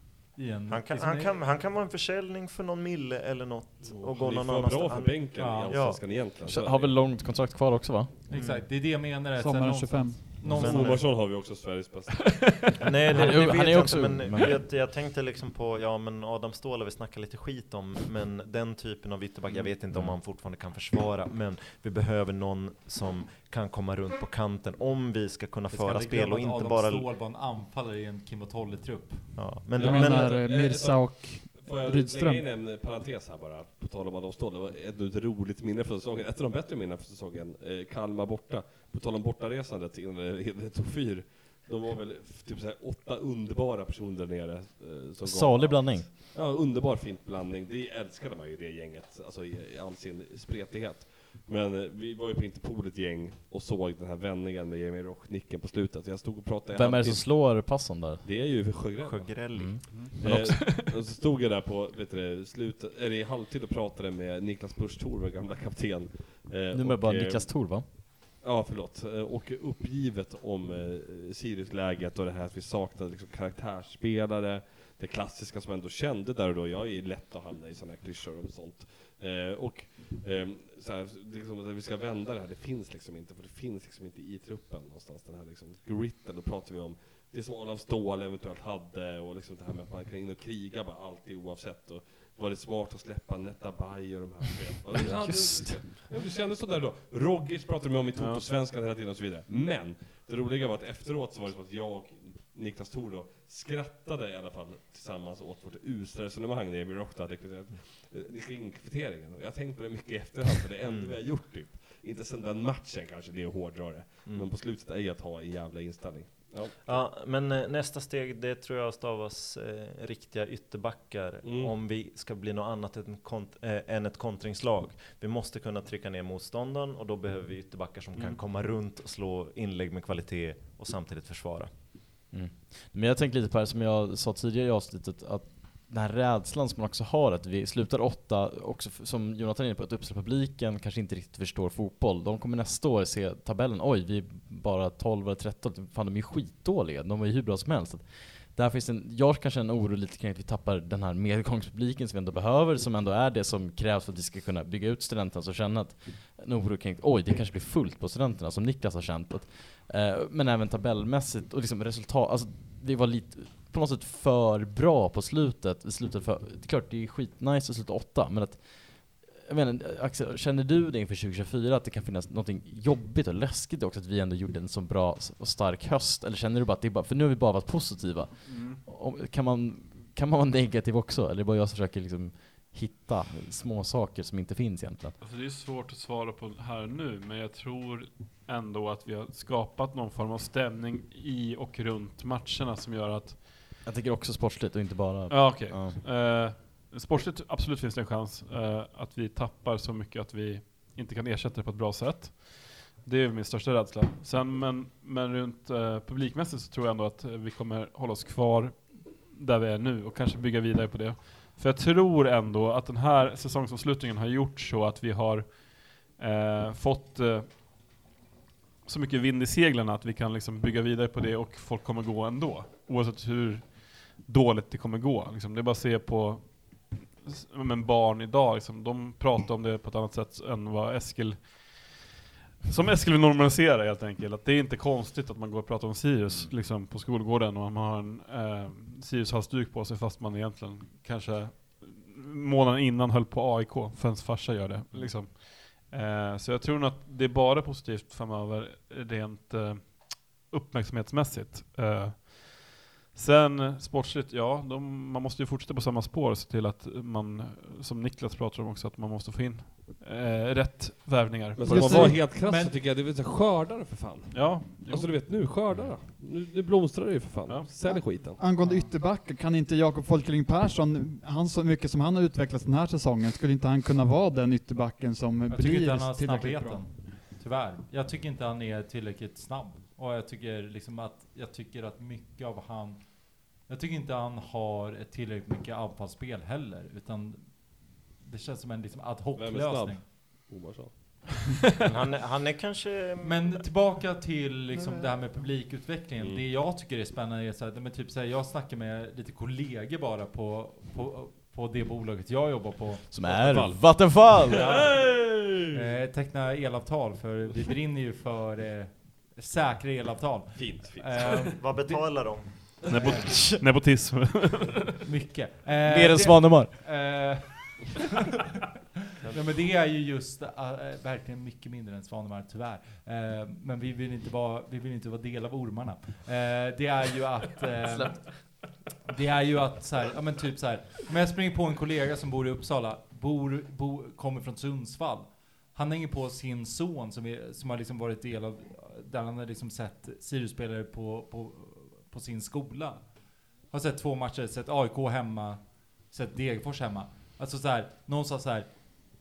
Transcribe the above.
I en, Mm. Han kan, liksom, han, kan, han kan vara en försäljning för någon mille eller något och gå Han är någon för bra annanstans. för bänken Ja. i Allsvenskan egentligen. så är Har det väl ju. långt kontrakt kvar också va? Mm. Exakt, det är det jag menar. Sen Sommaren någonstans- 25. någonstans- Omarsson har vi också Sveriges bästa. Nej, det, Han är- det vet han är jag också inte, ung, men men- jag, jag tänkte liksom på, ja men Adam Ståhl har vi snackat lite skit om, men den typen av ytterback, jag vet Mm. inte om han fortfarande kan försvara, men vi behöver någon som kan komma runt på kanten om vi ska kunna Vi ska föra aldrig spel glömma och att inte Adam bara... Ståhl var en anfallare i en Kim och Tolle-trupp. Ja, men, Jag men, menar eh, Mirsa och Får jag Rydström. lägga in en parentes här bara, på tal om Adolfsdal. Det var ett, ett roligt minne från säsongen, ett av de bättre minnena från säsongen. Eh, Kalmar borta. På tal om bortaresandet innan det innan det tog fyr. De var väl f- typ såhär åtta underbara personer där nere. Eh, som Salig gav allt. blandning. Ja, underbar fint blandning. Det älskade man ju det gänget, alltså i, i all sin spretighet. Men eh, vi var ju på Interpol ett gäng och såg den här vändningen med Jamie Roch, nicken på slutet. Jag stod och pratade en Vem är det som halvtimme- slår passen där? det är ju Sjögren. Sjögrell. Mm. Eh, och så stod jag där på vet du, det, slutet, eller i halvtid och pratade med Niklas Busch Thor, vår gamla kapten. Eh, Nu med och, bara eh, Niklas Thor va? Ja, förlåt. Eh, Och uppgivet om eh, Sirius-läget och det här att vi saknade liksom, karaktärsspelare. Det klassiska som jag ändå kände där och då. Jag är lätt att hamna i sådana här klyschor och sånt. Eh, och eh, så här, det är liksom, att vi ska vända det här. Det finns liksom inte, för det finns liksom inte i truppen någonstans. Den här liksom, gritten, då pratar vi om det som Adolf Ståhl eventuellt hade och liksom det här med att man kan in och kriga bara alltid oavsett. Och var det smart att släppa Netta Bay och de här? du vet. Och- Just. Ja, du kände så där då. Rogic pratade med om i Toto-svenskan hela tiden och så vidare. Men det roliga var att efteråt så var det som att jag och Niklas Thor då skrattade i alla fall tillsammans åt vårt usla resonemang när Jimmy Rock hade kvitterat eh, kring kvitteringen. Och jag har tänkt på det mycket i efterhand, för det enda vi har gjort typ. Inte sedan den matchen kanske, det är att hårdra det. Mm. Men på slutet är ju att ha en jävla inställning. Ja. Ja, men eh, nästa steg, det tror jag stavas eh, riktiga ytterbackar Mm. om vi ska bli något annat än, kont- eh, än ett kontringslag. Vi måste kunna trycka ner motståndaren och då behöver vi ytterbackar som Mm. kan komma runt och slå inlägg med kvalitet och samtidigt försvara. Men jag tänker lite på det här som jag sa tidigare i avsnittet, att den här rädslan som man också har, att vi slutar åtta, också f- som Jonathan är inne på, att Uppsala-publiken kanske inte riktigt förstår fotboll. De kommer nästa år se tabellen, oj, vi är bara 12 eller 13, fan de är ju skitdåliga, de var ju hur bra som helst. Så att Där finns en, jag har kanske en oro lite kring att vi tappar den här medgångspubliken som vi ändå behöver, som ändå är det som krävs för att vi ska kunna bygga ut studenterna, så känna att en oro kring, oj det kanske blir fullt på studenterna, som Niklas har känt. Att, eh, men även tabellmässigt och liksom resultat, alltså vi var lite, på något sätt för bra på slutet. Vi slutade för, det är klart det är skitnice att sluta åtta, men att jag menar, Axel, känner du det inför 2024 att det kan finnas något jobbigt och läskigt också att vi ändå gjorde en så bra och stark höst? Eller känner du bara att det är bara, för nu har vi bara varit positiva. Mm. Om- Kan, man, kan man vara negativ också? Eller är det bara jag som försöker liksom hitta små saker som inte finns egentligen? Alltså det är svårt att svara på här nu, men jag tror ändå att vi har skapat någon form av stämning i och runt matcherna som gör att... Jag tänker också sportsligt och inte bara... Ja, okej. Ja. Eh, sportsligt absolut finns det en chans eh, att vi tappar så mycket att vi inte kan ersätta det på ett bra sätt. Det är min största rädsla. Sen, men, men runt eh, publikmässigt så tror jag ändå att eh, vi kommer hålla oss kvar där vi är nu och kanske bygga vidare på det. För jag tror ändå att den här säsongsavslutningen har gjort så att vi har eh, fått eh, så mycket vind i seglen att vi kan liksom bygga vidare på det och folk kommer gå ändå. Oavsett hur dåligt det kommer gå. Liksom, det är bara att se på s- men barn idag, liksom, de pratar om det på ett annat sätt än vad Eskil som Eskil vill normalisera helt enkelt, att det är inte konstigt att man går och pratar om Sirius liksom, på skolgården och man har en eh, Sirius-halsduk på sig fast man egentligen kanske månaden innan höll på AIK, för ens farsa gör det. Liksom. Eh, så jag tror nog att det är bara positivt framöver rent eh, uppmärksamhetsmässigt. Eh, Sen eh, sportsligt, ja, de, man måste ju fortsätta på samma spår och se till att man, som Niklas pratar om också, att man måste få in eh, rätt värvningar. Men på ska man det- vara helt krass Men- så tycker jag, det är väl så här, skördare för fan. Ja, jo. Alltså du vet nu, skördare. Nu, nu blomstrar det ju för fan. Ja. Sälj skiten. Angående ytterbackar, kan inte Jakob Folkeling Persson, han så mycket som han har utvecklats den här säsongen, skulle inte han kunna vara den ytterbacken som Jag tycker inte han blir har tillräckligt bra? snabbheten. Tyvärr. Jag tycker inte han är tillräckligt snabb. Och jag tycker liksom att, jag tycker att mycket av han, jag tycker inte han har ett tillräckligt mycket anfallsspel heller. Utan det känns som en liksom ad Vem är snabb? hoc-lösning. Omarsson. Men han, är- han är kanske... mm, Men tillbaka till liksom det här med publikutvecklingen. Mm. Det jag tycker är spännande är så här, men typ så här, jag snackar med lite kollegor bara på, på, på det bolaget jag jobbar på. Som är Vattenfall! Mm. Eh, teckna elavtal, för vi brinner ju för eh, säkra elavtal. Fint, fint. Eh, Vad betalar de? Nebo- nepotism. mycket. Eh, Mer än Svanemar. Eh, Nej men det är ju just eh, eh, verkligen mycket mindre än Svanemar tyvärr. Eh, men vi vill inte vara, vi vill inte vara del av ormarna. Eh, det är ju att... Eh, Det är ju att så här, ja men typ så här. Om jag springer på en kollega som bor i Uppsala, bor, bo, kommer från Sundsvall. Han hänger på sin son som, är, som har liksom varit del av, där han har liksom sett Sirius-spelare på, på, på sin skola. Har sett två matcher, sett AIK hemma, sett Degerfors hemma. Alltså så här, någon sa så här.